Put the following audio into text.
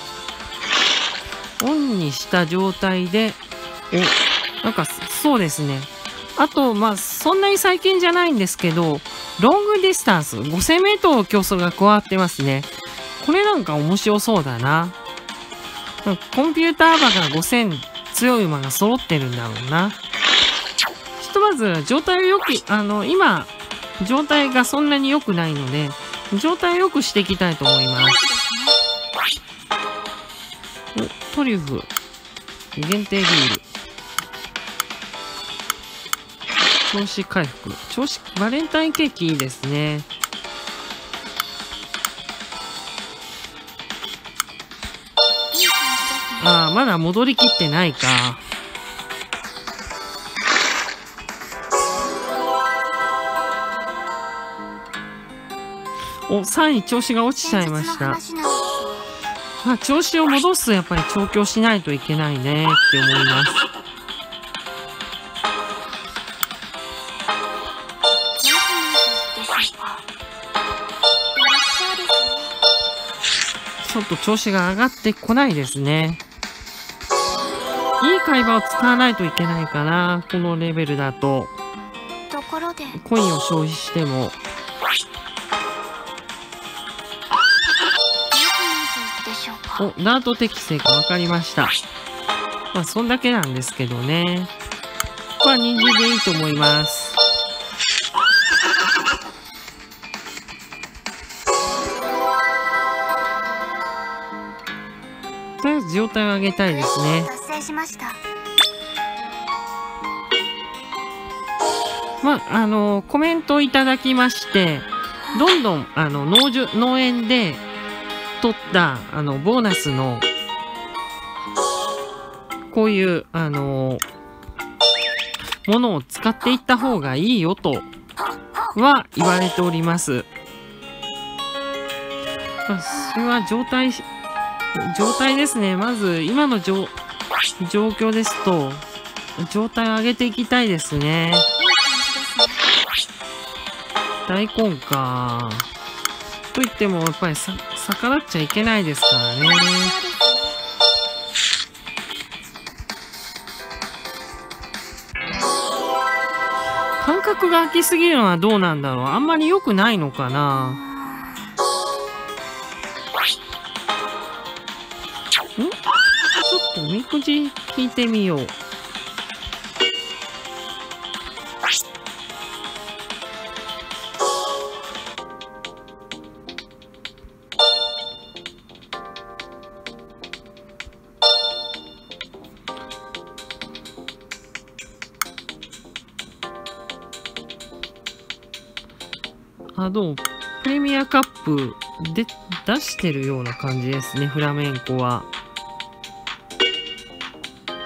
オンにした状態で、お、なんかそうですね。あと、まあ、そんなに最近じゃないんですけど、ロングディスタンス、5000メートル競争が加わってますね。これなんか面白そうだな。コンピューター馬が5000強い馬が揃ってるんだろうな。ひとまず、状態をよく、あの、今、状態がそんなに良くないので、状態を良くしていきたいと思います。トリュフ、限定ビール。調子回復。調子、バレンタインケーキいいですね。ああ、まだ戻りきってないか。お、3位調子が落ちちゃいました。まあ、調子を戻すとやっぱり調教しないといけないねって思います。ちょっと調子が上がってこないですね。いい会話を使わないといけないかな。このレベルだと。ところでコインを消費しても。ニュースニュースでしょうかお、ダート適正が分かりました。まあ、そんだけなんですけどね。ここは人参でいいと思います。とりあえず状態を上げたいですね。達成しましたまあ、あの、コメントをいただきまして、どんどん、あの、農場、農園で取った、あの、ボーナスの、こういう、あの、ものを使っていった方がいいよと、は言われております。まあ、それは状態、状態ですね。まず、今の状、状況ですと、状態を上げていきたいですね。大根か。と言っても、やっぱりさ、逆らっちゃいけないですからね。そうですね感覚が空きすぎるのはどうなんだろうあんまり良くないのかなくじ聞いてみよう。あ、どう？プレミアカップで出してるような感じですね、フラメンコは。